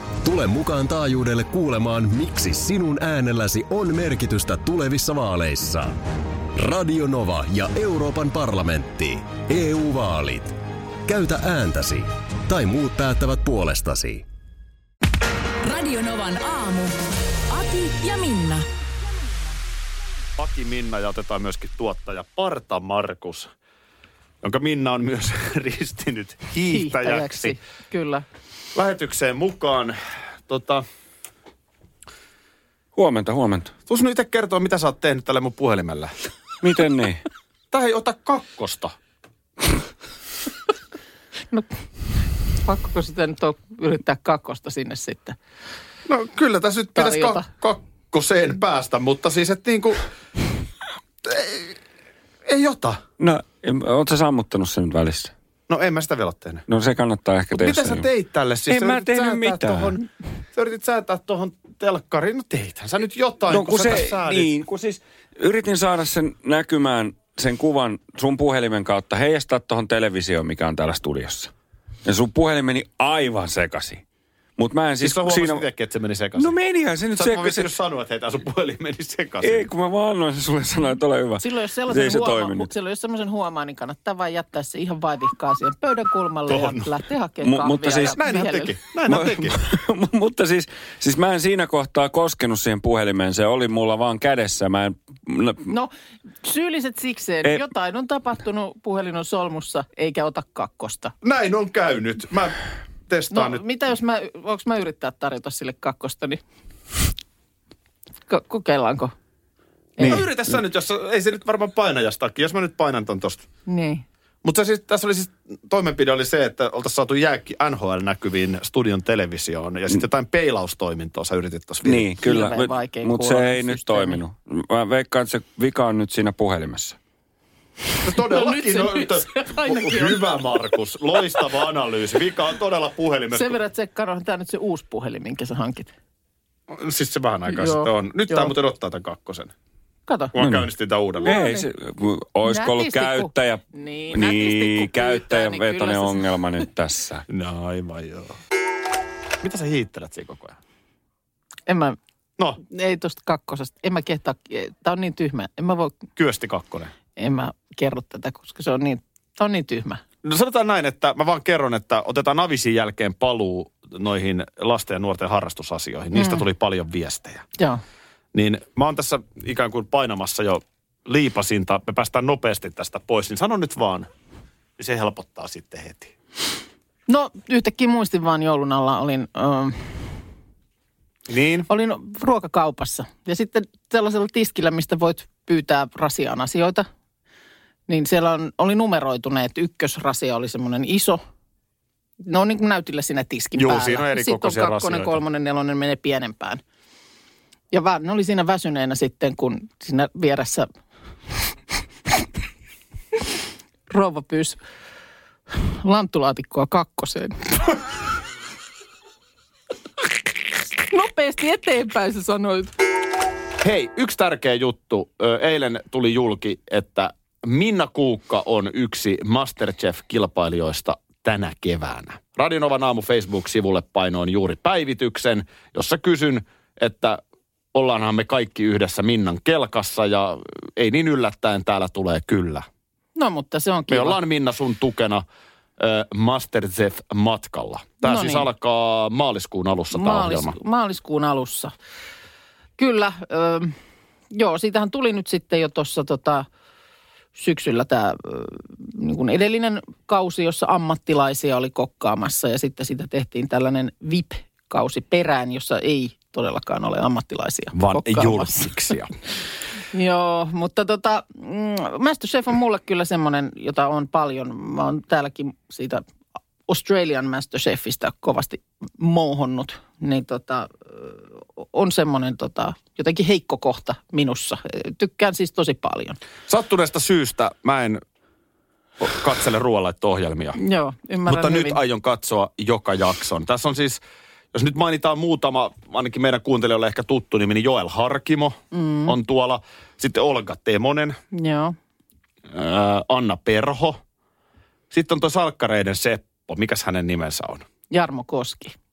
Tule mukaan taajuudelle kuulemaan, miksi sinun äänelläsi on merkitystä tulevissa vaaleissa. Radio Nova ja Euroopan parlamentti. EU-vaalit. Käytä ääntäsi. Tai muut päättävät puolestasi. Radio Novan aamu. Ati ja Minna. Aki Minna ja otetaan myöskin tuottaja Parta Markus, jonka Minna on myös ristinyt hiihtäjäksi. Kyllä. Lähetykseen mukaan. Tota, Huomenta, huomenta. tuus nyt itse kertoa, mitä sä oot tehnyt tällä mun puhelimella. Miten niin? Tää ei ota kakkosta. No, pakkoko sitä nyt on yrittää kakkosta sinne sitten? No kyllä tässä nyt pitäisi ka- kakkoseen päästä, mutta siis et niinku... Ei, ei ota. No, oot sä sammuttanut sen nyt välissä? No en mä sitä vielä ole tehnyt. No se kannattaa ehkä Mut tehdä. mitä sä teit tälle? Siis En sä mä tehnyt mitään. Tohon, sä yritit säätää tuohon telkkariin. No teithän sä nyt jotain, No kun, kun sä se, tässä säädit. niin, kun siis yritin saada sen näkymään, sen kuvan sun puhelimen kautta, heijastaa tuohon televisioon, mikä on täällä studiossa. Ja sun puhelin meni aivan sekasi. Mutta mä en Siis siis... sä siinä... itsekin, että se meni sekaisin. No menihän se nyt Sä sekaisin. vitsinyt sanoa, että hei, tää sun puhelin meni sekaisin. Ei, kun mä vaan annoin sen sulle sanoa, että ole hyvä. Silloin jos Ei sellaisen, se huomaa, toiminut. silloin jos semmoisen huomaa, niin kannattaa vain jättää se ihan vaivihkaa siihen pöydän kulmalle Tohon. ja lähteä hakemaan kahvia. mutta siis- ja Näin hän vihellä- teki. Näin hän teki. Mutta siis, siis mä en siinä kohtaa koskenut siihen puhelimeen. Se oli mulla vaan kädessä. Mä en... No, No, syylliset sikseen. Ei. Jotain on tapahtunut, puhelin on solmussa, eikä ota kakkosta. Näin on käynyt. Mä testaan No, nyt. mitä jos mä, mä yrittää tarjota sille kakkosta, niin Ko- kokeillaanko? Niin. No yritä sä nyt, jos ei se nyt varmaan painajastakin, jos mä nyt painan ton tosta. Niin. Mutta siis, tässä oli siis, toimenpide oli se, että oltaisiin saatu jääkki NHL näkyviin studion televisioon ja sitten jotain peilaustoimintoa sä yritit tuossa vielä. niin, kyllä. Mutta se ei nyt systeemi. toiminut. Mä veikkaan, että se vika on nyt siinä puhelimessa. No todellakin. No No, nyt se- nyt se hyvä Markus, loistava analyysi. Vika on todella puhelimessa. Sen verran, Karo, tämä nyt se uusi puhelin, minkä sä hankit. Siis se vähän aikaa sitten on. Nyt joo. tämä muuten ottaa tämän kakkosen. Kato. Kun mä käynnistin tämän uudelleen. Ei, se, olisiko ollut käyttäjä, Niin, niin pyytää, käyttäjän niin ongelma nyt tässä. No aivan joo. Mitä sä hiittelet siinä koko ajan? En mä, No, ei tosta kakkosesta. En mä kehtaa, tää on niin tyhmä. En mä voi, kyösti kakkonen. En mä kerro tätä, koska se on niin, on niin tyhmä. No sanotaan näin, että mä vaan kerron, että otetaan Avisin jälkeen paluu noihin lasten ja nuorten harrastusasioihin. Niistä Mm. tuli paljon viestejä. Joo. Niin mä oon tässä ikään kuin painamassa jo liipasinta. Me päästään nopeasti tästä pois. Niin sano nyt vaan, niin se helpottaa sitten heti. No yhtäkkiä muistin vaan joulun alla, olin, ö, Niin? olin ruokakaupassa. Ja sitten sellaisella tiskillä, mistä voit pyytää rasiaan asioita, niin siellä on, oli numeroituneet. Ykkösrasia oli semmoinen iso. No niin kuin näytillä siinä tiskin Juu, päällä. siinä on eri Sitten on kakkonen, rasioita. kolmonen, nelonen menee pienempään. Ja vaan ne oli siinä väsyneenä sitten, kun siinä vieressä rouva pyysi lanttulaatikkoa kakkoseen. Nopeasti eteenpäin se sanoi. Hei, yksi tärkeä juttu. Eilen tuli julki, että Minna Kuukka on yksi Masterchef-kilpailijoista tänä keväänä. Radionovan aamu Facebook-sivulle painoin juuri päivityksen, jossa kysyn, että ollaanhan me kaikki yhdessä Minnan kelkassa ja ei niin yllättäen täällä tulee kyllä. No mutta se on Me kiva. ollaan Minna sun tukena Masterchef-matkalla. Tämä No siis niin. alkaa maaliskuun alussa tämä Maalis, ohjelma. maaliskuun alussa. Kyllä, ö, joo, siitähän tuli nyt sitten jo tuossa tota, syksyllä tämä niin kuin edellinen kausi, jossa ammattilaisia oli kokkaamassa ja sitten siitä tehtiin tällainen VIP-kausi perään, jossa ei todellakaan ole ammattilaisia Vaan julkiksia. Joo, mutta tota, mm, Masterchef on mulle kyllä semmoinen, jota on paljon. Mä oon täälläkin siitä Australian Masterchefistä kovasti mouhonnut. Niin tota, on semmoinen tota, jotenkin heikko kohta minussa. Tykkään siis tosi paljon. Sattuneesta syystä mä en katsele ruoanlaitto-ohjelmia. Joo, ymmärrän Mutta hyvin. nyt aion katsoa joka jakson. Tässä on siis, jos nyt mainitaan muutama, ainakin meidän kuuntelijoille ehkä tuttu nimi, niin Joel Harkimo mm. on tuolla. Sitten Olga Temonen, Joo. ää, Anna Perho. Sitten on tuo Salkkareiden Seppo. Mikäs hänen nimensä on? Jarmo Koski.